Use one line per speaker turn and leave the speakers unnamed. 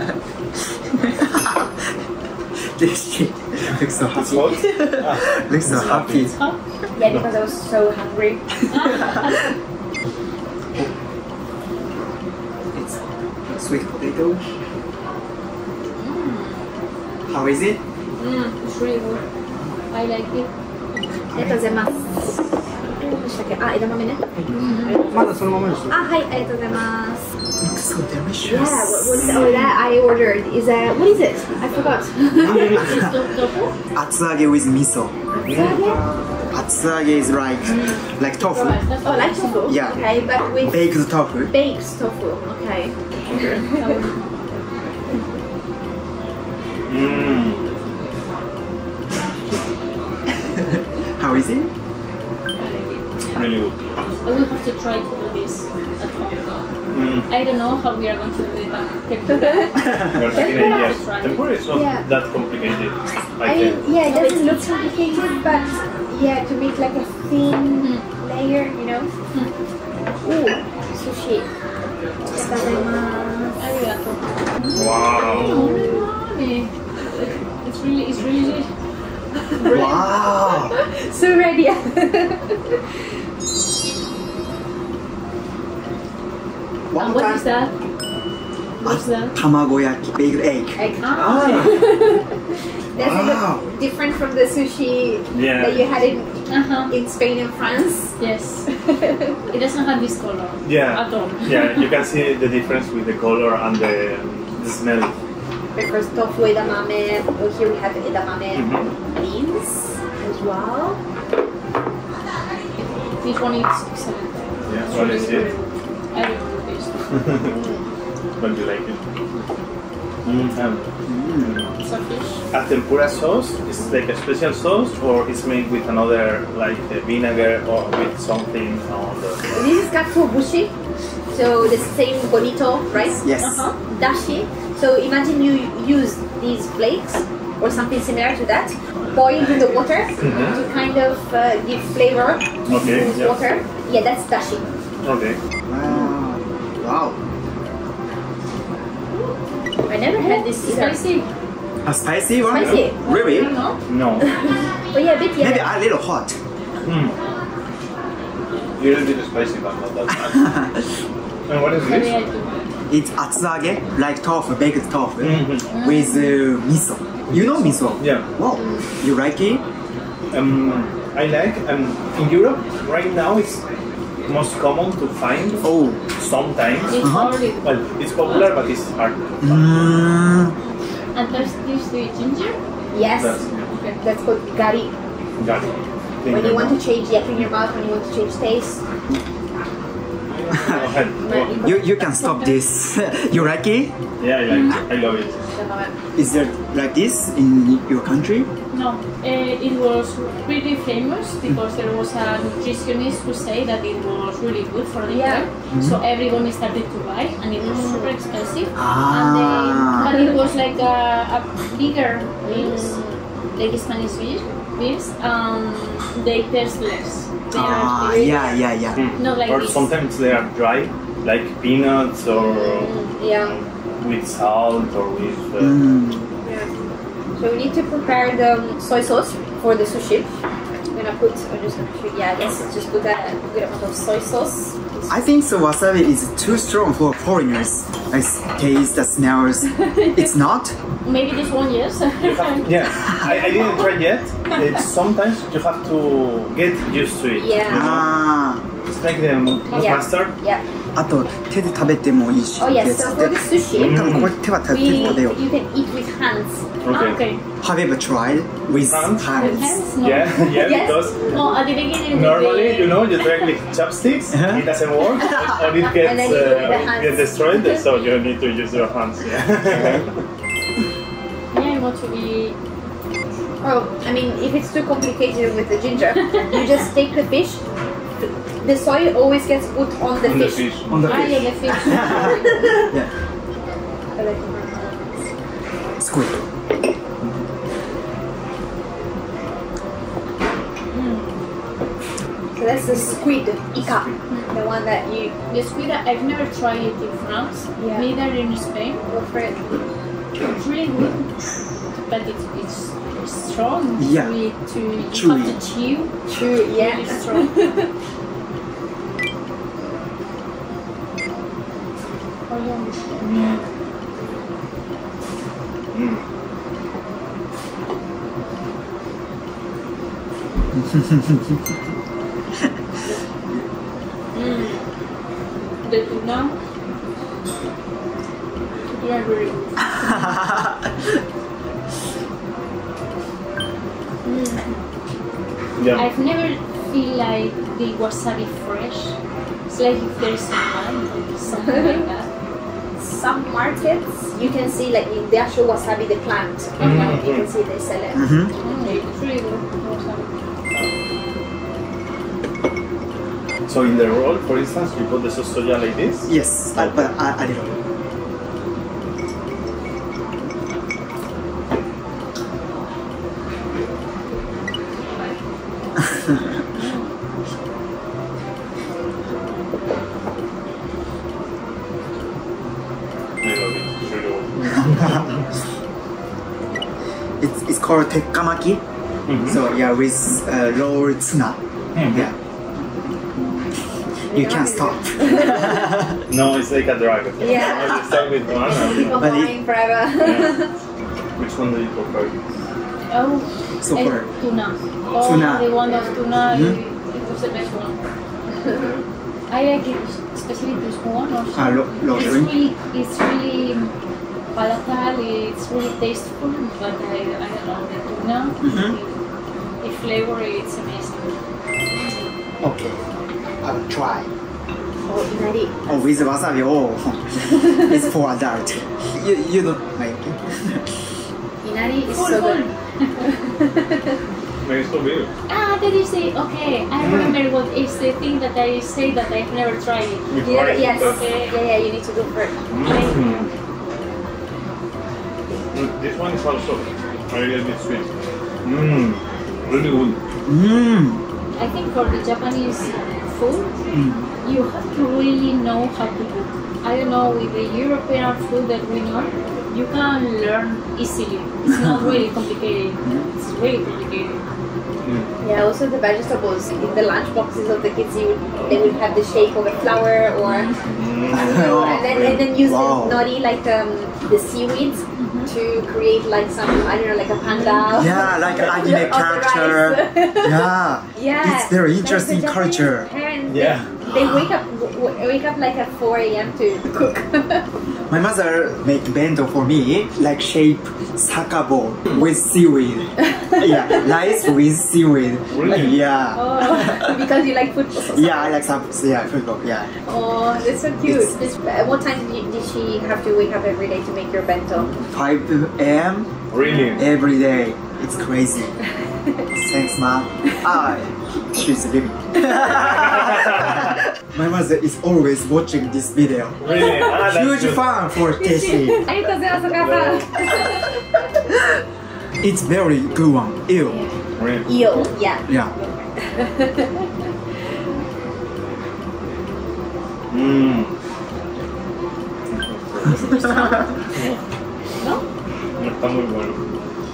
this shit looks so happy.
What?
looks so happy.
Yeah, because I was so hungry.
it's sweet potato. Mm. How is it?
Mm, it's really good. I like it.
It has a. どうでしたっけあ、枝豆ね、
まだそのままでしょ
あ、はい、ありがとうございます
so delicious.
Yeah, what was that, oh, that I ordered? Is that what is it? I forgot.
Atsuage with miso.
Atsuage?
Atsuage is like like tofu.
Oh, like tofu.
Yeah.
Okay, but with
baked tofu.
Baked tofu. Okay.
Mmm.
How is it?
really will
But we have to try to do this at home.
Mm.
I don't know how we are going to do it.
We're yes. Tempura is not
yeah.
that complicated. I,
I yeah, it doesn't look complicated, but yeah, to make like a thin mm. layer, you know? Mm. Ooh, sushi.
Wow.
It's really, it's really
Wow.
So ready.
One
And what is
time.
that? What's that?
Tamagoyaki, baked egg.
Egg.
Ah,
This
Wow.
is different from the sushi
Yeah.
that you had in,
uh-huh.
in Spain and France.
Yes. It doesn't have this color.
Yeah.
At all.
Yeah, you can see the difference with the color and the, the smell.
Because tofu edamame, well, here we have edamame
Mhm.
beans as well.
This one is excellent.
Yeah,
It's
what
really
is
good.
it?
I remember this.
When you like it. Mm, um,
It's a fish.
a tempura sauce is like a special sauce, or it's made with another like uh, vinegar or with something on the.
This is katsuobushi, so the same bonito, right?
Yes.
Uh-huh. Dashi. So imagine you use these flakes or something similar to that, boiled in the water to kind of uh, give flavor
Okay,
to this
yeah.
water. Yeah, that's dashi.
Okay.
Wow. Wow.
I never had this either.
Spicy.
A spicy one?
Spicy.
Really?
No?
No.
But yeah, a bit
Maybe a little hot.
Mm. A little bit spicy, but not that much. and what is
Maybe
this?
It's atsuage, like tofu, baked tofu,
Mhm.
with uh, miso. You know miso?
Yeah.
Wow. You like it?
Um, I like, and in Europe right now it's most common to find.
Oh.
Sometimes.
It's
Uh-huh.
Well, it's popular, but it's hard.
Mm,
And there's this the ginger.
Yes,
That's
Okay.
that's called gari.
got it.
When you want to change, yeah, clean your mouth when you want to change taste.
Go ahead. Go.
you, you can stop this. you like it?
Yeah, I like it. I love it.
Is there like this in your country?
No, uh, it was pretty famous because there was a nutritionist who said that it was really good for the
Yeah.
health. So everyone started to buy, and it was super expensive.
Ah.
And then, but it was like a, a bigger beans, like Spanish beans. Beans, um, they taste less. They
Ah,
are
yeah, yeah, yeah.
Mm.
Not like
or
this.
sometimes they are dry, like peanuts or
Yeah.
with salt or with. Uh,
Mm.
Yeah. So we need to prepare the soy sauce for the sushi. I'm gonna put, I'm just gonna show, yeah, let's just put a good amount of soy sauce.
I think so wasabi is too strong for foreigners. I s- taste the smells. it's not?
maybe this one, yes.
yeah, I, I didn't try yet. It's sometimes you have to get used to it.
Yeah.
Ah.
It's like the
Yeah.
mustard.
Yeah.
あと手で食べてもいいし、
oh, yes. so、for the sushi, you can eat with hands.
Oh,
okay.
Have you ever tried with
hands?
hands?
No.
Yeah, yeah,
yes.
because
no, at the beginning
normally, you know, you try with chopsticks,
uh-huh.
it doesn't work, or
uh, it gets,
uh, gets destroyed, so you need to use your hands. Yeah,
yeah want to eat.
Oh, I mean, if it's too complicated with the ginger, you just take the fish the soy always gets put on the
On the
fish.
fish.
On the
Ah, yeah,
fish.
the fish.
Yeah. Squid.
So that's the squid, ika, the one that you
the squid, I've never tried it in France,
Yeah.
neither in Spain.
go for it.
It's really good, but it's, it's, it's strong.
Yeah.
really to, you
Chewy.
have chew.
True,
Really
yeah.
strong. Oh, yeah.
Mm.
The tuna. Yeah, really good.
Yeah.
I've never feel like the wasabi fresh. It's like if there's some or something like that.
Some markets you can see like in the actual wasabi, the plant.
Mhm.
You can see they sell it.
Mm, it's really good. wasabi.
So in the roll, for instance, you put the sauce soya like this.
Yes, uh, but a, a little.
Good.
It's, it's called tekkamaki.
Mhm.
So yeah, with uh, raw tuna.
Mhm.
Yeah. You can't stop.
No, it's like a dragon.
Yeah.
You start with one.
Keep
And,
on
But it-
forever.
yeah. Which one do you prefer?
Oh,
So far.
tuna. Oh,
Tuna.
the one of tuna,
Mhm.
it, it was the best one. I like it, especially this one. Also.
Ah, lo- lo-
it's
really?
really, it's really palatable. It's really tasteful, but I, I don't know the tuna.
Mhm.
The flavor, it's amazing.
Okay, I will try.
Oh, inari.
Oh, with wasabi. Oh, it's for adult. You you don't like it.
Inari is
Full,
so
full.
good.
Maybe it's so big.
Ah, that is it. Okay, I
Mm.
remember what is the thing that I say that I've never tried it.
Yeah, yes.
Okay.
Yeah, yeah, you need to go for it.
Mm. Mm, This one is also a little bit sweet. Mmm, really good.
Mmm.
I think for the Japanese food, you have to really know how to cook. I don't know, with the European food that we know, you can learn easily. It's not really complicated. It's really complicated.
Mm.
Yeah, also the vegetables in the lunch boxes of the kids, you would, they would have the shape of a flower or
Mm.
and then and then use
Wow.
the nori like um, the seaweeds to create like some I don't know like a panda.
Yeah, like an anime
of
character. Yeah.
yeah,
It's very interesting culture.
Parents,
Yeah.
They, they wake up w- wake up like at 4 a.m. to cook.
My mother make bento for me, like shape sakabo with seaweed. yeah, rice with seaweed.
Really?
Yeah.
oh, because you like football.
Yeah, I like some. Yeah, football. Yeah.
Oh, that's so cute.
It's-
This, what time did, did she have to wake up every day to make your bento?
5 a.m.
Really?
every day. It's crazy. Thanks, mom. Ah, she's living. My mother is always watching this video.
Really?
Huge fan for
Tessie.
it's very good one. Ew.
Ew, yeah.
Yeah.
Mmm.
no?
Está muy bueno.